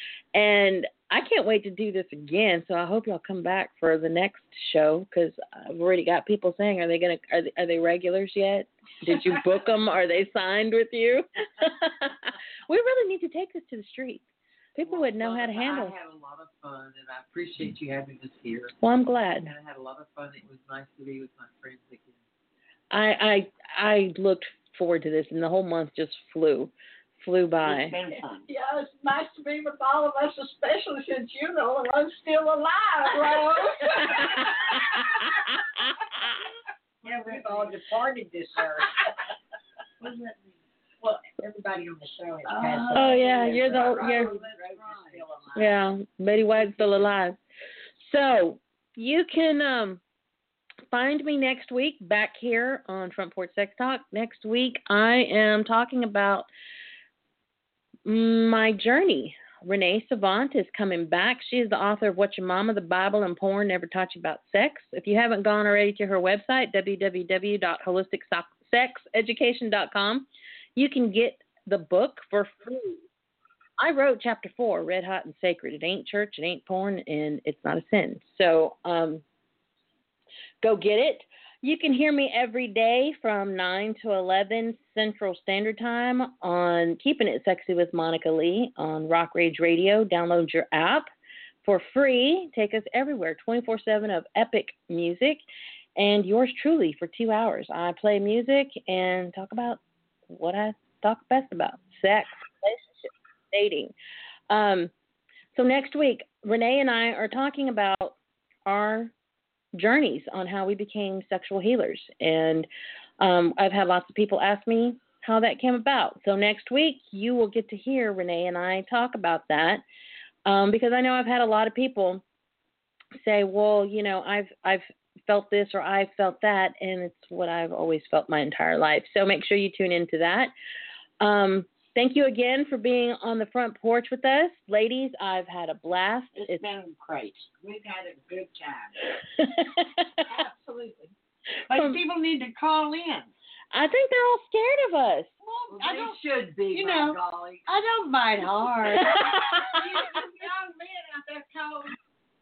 And I can't wait to do this again. So I hope y'all come back for the next show because I've already got people saying, are they going to, are they, are they regulars yet? Did you book them? Are they signed with you? we really need to take this to the street. People would know how to handle I it. had a lot of fun, and I appreciate you having us here. Well, I'm And glad. I had a lot of fun. It was nice to be with my friends again. I I I looked forward to this, and the whole month just flew, flew by. It's been fun. yeah, it's nice to be with all of us, especially since you know and I'm still alive, Rose. Yeah, we've all departed this earth. Wasn't it? Well, everybody on the show has passed. oh yeah, you're the you're Rose is still alive. yeah Betty White's still alive. So you can um find me next week back here on Front Porch Sex Talk. Next week I am talking about my journey. Renee Savant is coming back. She is the author of What Your Mama, the Bible, and Porn Never Taught You About Sex. If you haven't gone already to her website, www.holisticsexeducation.com, you can get the book for free. I wrote chapter four, Red Hot and Sacred. It ain't church, it ain't porn, and it's not a sin. So um, go get it. You can hear me every day from 9 to 11 Central Standard Time on Keeping It Sexy with Monica Lee on Rock Rage Radio. Download your app for free. Take us everywhere 24 7 of epic music. And yours truly for two hours. I play music and talk about what I talk best about sex, relationships, dating. Um, so next week, Renee and I are talking about our journeys on how we became sexual healers. And um, I've had lots of people ask me how that came about. So next week, you will get to hear Renee and I talk about that um, because I know I've had a lot of people say, "Well, you know, I've I've felt this or I've felt that," and it's what I've always felt my entire life. So make sure you tune into that. Um, thank you again for being on the front porch with us, ladies. I've had a blast. It's been great. We've had a good time. It's- Absolutely. But Um, people need to call in. I think they're all scared of us. Well, Well, I they don't. should be, you my know. golly. I don't bite hard. You young men out there calling